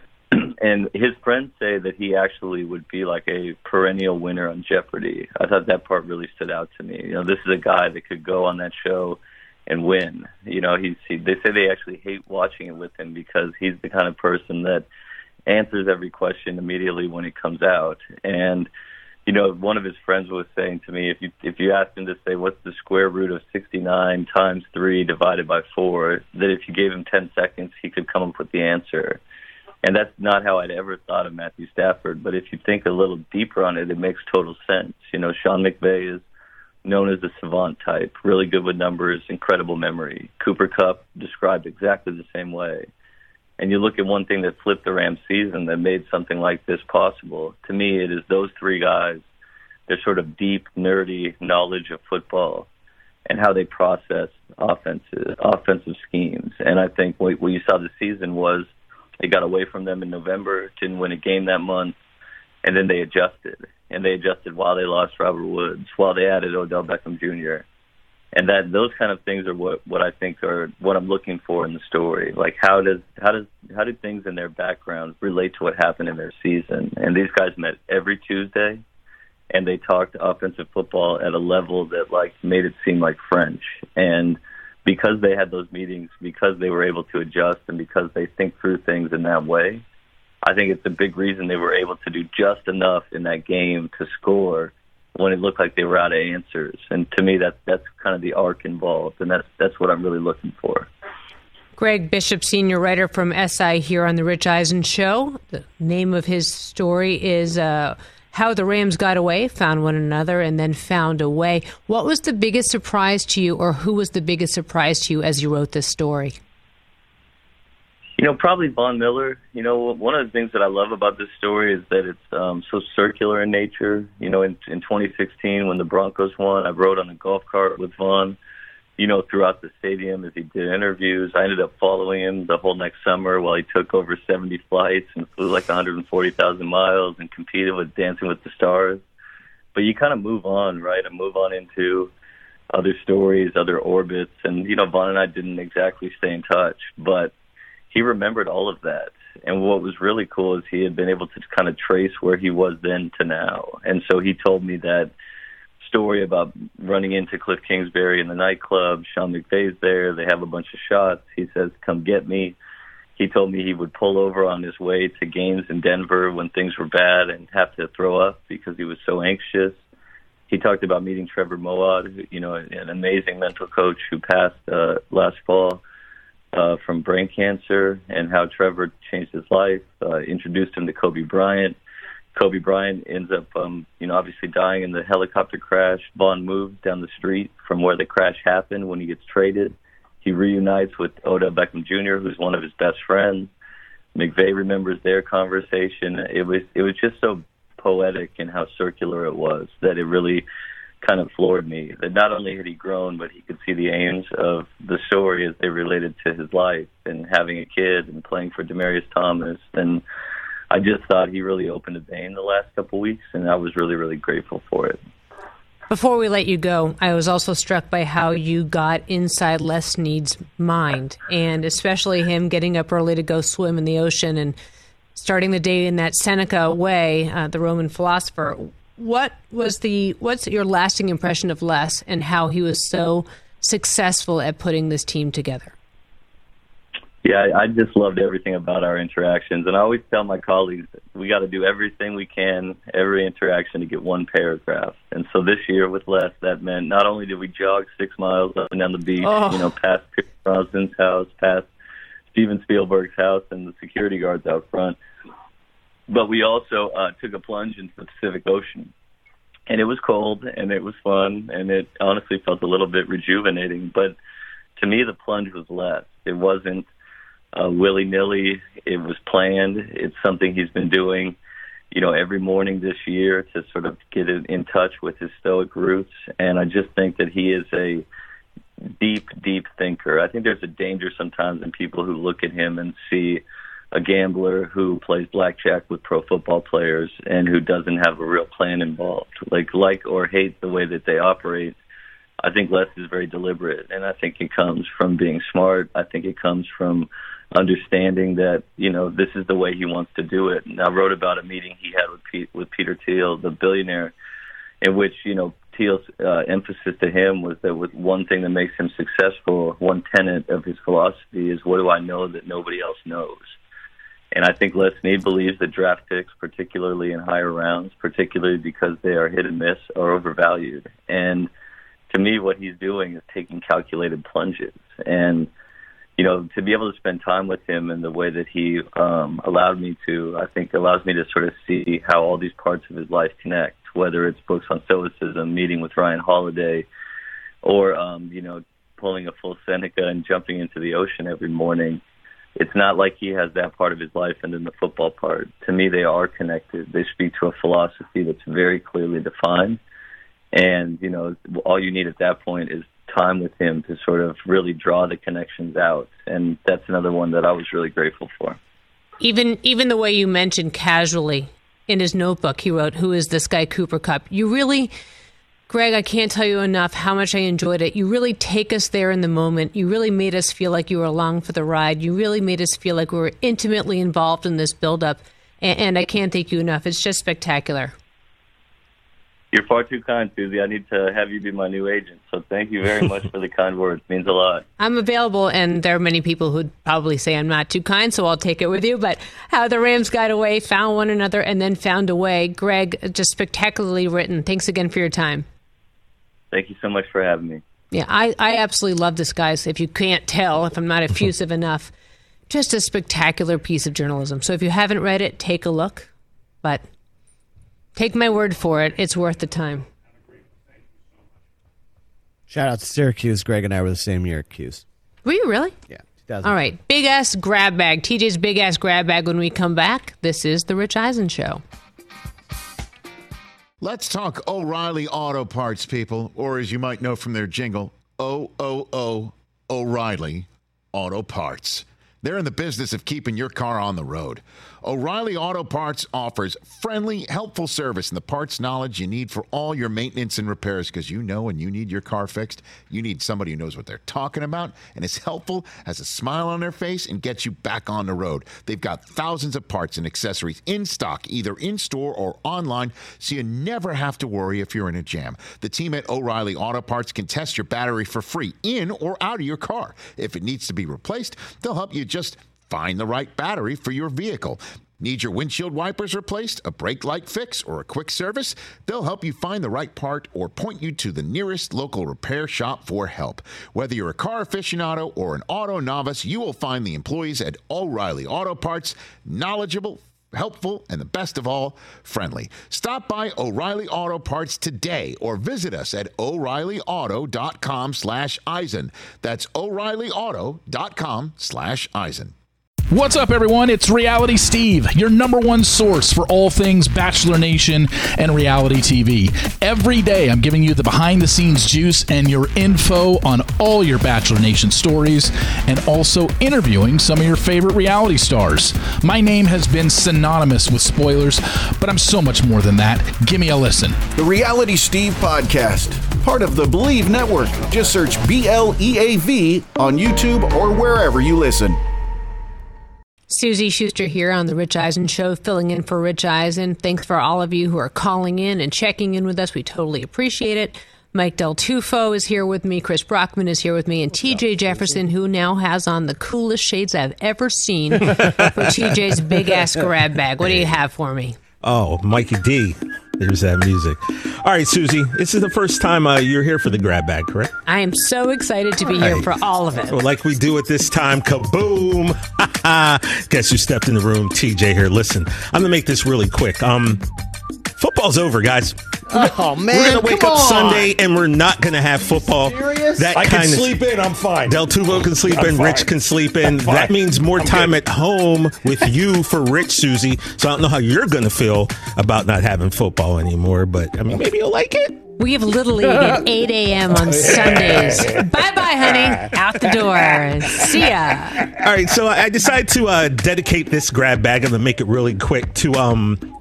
and his friends say that he actually would be like a perennial winner on Jeopardy. I thought that part really stood out to me. You know, this is a guy that could go on that show and win. You know, he's he, they say they actually hate watching it with him because he's the kind of person that answers every question immediately when it comes out. And you know, one of his friends was saying to me, if you if you asked him to say what's the square root of 69 times three divided by four, that if you gave him 10 seconds, he could come up with the answer. And that's not how I'd ever thought of Matthew Stafford. But if you think a little deeper on it, it makes total sense. You know, Sean McVay is known as a savant type, really good with numbers, incredible memory. Cooper Kupp described exactly the same way. and you look at one thing that flipped the Rams season that made something like this possible, to me it is those three guys, their sort of deep, nerdy knowledge of football and how they process offensive offensive schemes. And I think what, what you saw this season was they got away from them in November, didn't win a game that month, and then they adjusted. And they adjusted while they lost Robert Woods, while they added Odell Beckham Jr and that those kind of things are what what I think are what I'm looking for in the story. Like how does how does how do things in their background relate to what happened in their season? And these guys met every Tuesday, and they talked offensive football at a level that like made it seem like French. And because they had those meetings, because they were able to adjust, and because they think through things in that way, I think it's a big reason they were able to do just enough in that game to score when it looked like they were out of answers. And to me, that that's kind of the arc involved, and that's that's what I'm really looking for. Greg Bishop, senior writer from SI here on the Rich Eisen Show. The name of his story is uh, How the Rams Got Away, Found One Another, and Then Found a Way. What was the biggest surprise to you, or who was the biggest surprise to you as you wrote this story? You know, probably Von Miller. You know, one of the things that I love about this story is that it's um, so circular in nature. You know, in, in 2016 when the Broncos won, I rode on a golf cart with Von. You know, throughout the stadium as he did interviews. I ended up following him the whole next summer while he took over 70 flights and flew like 140,000 miles and competed with Dancing with the Stars. But you kind of move on, right? And move on into other stories, other orbits. And, you know, Von and I didn't exactly stay in touch, but he remembered all of that. And what was really cool is he had been able to kind of trace where he was then to now. And so he told me that story about running into Cliff Kingsbury in the nightclub. Sean McVay's there. They have a bunch of shots. He says, "Come get me." He told me he would pull over on his way to games in Denver when things were bad and have to throw up because he was so anxious. He talked about meeting Trevor Moawad, you know, an amazing mental coach who passed uh, last fall uh, from brain cancer and how Trevor changed his life, uh, introduced him to Kobe Bryant. Kobe Bryant ends up, um, you know, obviously dying in the helicopter crash. Von moves down the street from where the crash happened when he gets traded. He reunites with Odell Beckham Jr., who's one of his best friends. McVay remembers their conversation. It was it was just so poetic and how circular it was that it really kind of floored me that not only had he grown, but he could see the aims of the story as they related to his life and having a kid and playing for Demaryius Thomas. And I just thought he really opened a vein the last couple weeks, and I was really, really grateful for it. Before we let you go, I was also struck by how you got inside Les Snead's mind, and especially him getting up early to go swim in the ocean and starting the day in that Seneca way, uh, the Roman philosopher what was the what's your lasting impression of Les and how he was so successful at putting this team together? Yeah, I just loved everything about our interactions, and I always tell my colleagues we got to do everything we can, every interaction to get one paragraph. And so this year with Les, that meant not only did we jog six miles up and down the beach, oh. you know, past Pierce Brosnan's house, past Steven Spielberg's house, and the security guards out front but we also uh, took a plunge into the Pacific Ocean. And it was cold and it was fun and it honestly felt a little bit rejuvenating. But to me, the plunge was less. It wasn't uh, willy nilly. It was planned. It's something he's been doing, you know, every morning this year to sort of get in touch with his stoic roots. And I just think that he is a deep, deep thinker. I think there's a danger sometimes in people who look at him and see a gambler who plays blackjack with pro football players and who doesn't have a real plan involved. Like like or hate the way that they operate. I think Les is very deliberate, and I think it comes from being smart. I think it comes from understanding that you know this is the way he wants to do it. And I wrote about a meeting he had with Pete, with Peter Thiel, the billionaire, in which you know Thiel's uh, emphasis to him was that with one thing that makes him successful, one tenet of his philosophy is what do I know that nobody else knows and I think Les Snead believes that draft picks, particularly in higher rounds, particularly because they are hit and miss, are overvalued. And to me, what he's doing is taking calculated plunges. And, you know, to be able to spend time with him in the way that he um, allowed me to, I think allows me to sort of see how all these parts of his life connect, whether it's books on stoicism, meeting with Ryan Holiday, or, um, you know, pulling a full Seneca and jumping into the ocean every morning it's not like he has that part of his life and then the football part. To me, they are connected. They speak to a philosophy that's very clearly defined. And, you know, all you need at that point is time with him to sort of really draw the connections out. And that's another one that I was really grateful for. Even even the way you mentioned casually in his notebook, he wrote, "Who is this guy Cooper Kupp?" You really, Greg, I can't tell you enough how much I enjoyed it. You really take us there in the moment. You really made us feel like you were along for the ride. You really made us feel like we were intimately involved in this buildup, and, and I can't thank you enough. It's just spectacular. You're far too kind, Suzy. I need to have you be my new agent. So thank you very much for the kind words. It means a lot. I'm available, and there are many people who'd probably say I'm not too kind, so I'll take it with you. But how the Rams got away, found one another, and then found a way. Greg, just spectacularly written. Thanks again for your time. Thank you so much for having me. Yeah, I, I absolutely love this, guys. If you can't tell, if I'm not effusive enough, just a spectacular piece of journalism. So if you haven't read it, take a look. But take my word for it, it's worth the time. Shout out to Syracuse. Greg and I were the same year at Cuse. Were you really? Yeah. All right. Big ass grab bag. TJ's big ass grab bag when we come back. This is The Rich Eisen Show. Let's talk O'Reilly Auto Parts, people, or as you might know from their jingle, O O O O'Reilly Auto Parts. They're in the business of keeping your car on the road. O'Reilly Auto Parts offers friendly, helpful service and the parts knowledge you need for all your maintenance and repairs because you know when you need your car fixed, you need somebody who knows what they're talking about and is helpful, has a smile on their face, and gets you back on the road. They've got thousands of parts and accessories in stock, either in store or online, so you never have to worry if you're in a jam. The team at O'Reilly Auto Parts can test your battery for free in or out of your car. If it needs to be replaced, they'll help you just find the right battery for your vehicle. Need your windshield wipers replaced, a brake light fix, or a quick service? They'll help you find the right part or point you to the nearest local repair shop for help. Whether you're a car aficionado or an auto novice, you will find the employees at O'Reilly Auto Parts knowledgeable, helpful, and the best of all, friendly. Stop by O'Reilly Auto Parts today or visit us at o'reillyauto.com slash Eisen. That's o'reillyauto.com slash Eisen. What's up, everyone? It's Reality Steve, your number one source for all things Bachelor Nation and reality TV. Every day, I'm giving you the behind the scenes juice and your info on all your Bachelor Nation stories and also interviewing some of your favorite reality stars. My name has been synonymous with spoilers, but I'm so much more than that. Give me a listen. The Reality Steve Podcast, part of the Believe Network. Just search B L E A V on YouTube or wherever you listen. Suzy Shuster here on the Rich Eisen Show, filling in for Rich Eisen. Thanks for all of you who are calling in and checking in with us. We totally appreciate it. Mike Del Tufo is here with me. Chris Brockman is here with me, and TJ Jefferson, who now has on the coolest shades I've ever seen for TJ's big ass grab bag. What do you have for me? Oh, Mikey D. There's that music. All right, Suzy, this is the first time uh, you're here for the grab bag, correct? I am so excited to be here Right. for all of it. Well, like we do at this time, kaboom! Guess who stepped in the room? TJ here. Listen, I'm gonna make this really quick. Um, football's over, guys. Oh man, we're gonna wake come up on. Sunday and we're not gonna have football. Serious? That I can of sleep in. I'm fine. Del Tufo can sleep I'm in. fine. Rich can sleep in. That means more I'm time good. at home with you for Rich, Suzy. So I don't know how you're going to feel about not having football anymore, but I mean, maybe you'll like it. We have Little League at 8 a.m. on Sundays. bye bye, honey. Out the door. See ya. All right, so I I decided to uh, dedicate this grab bag. I'm gonna make it really quick to um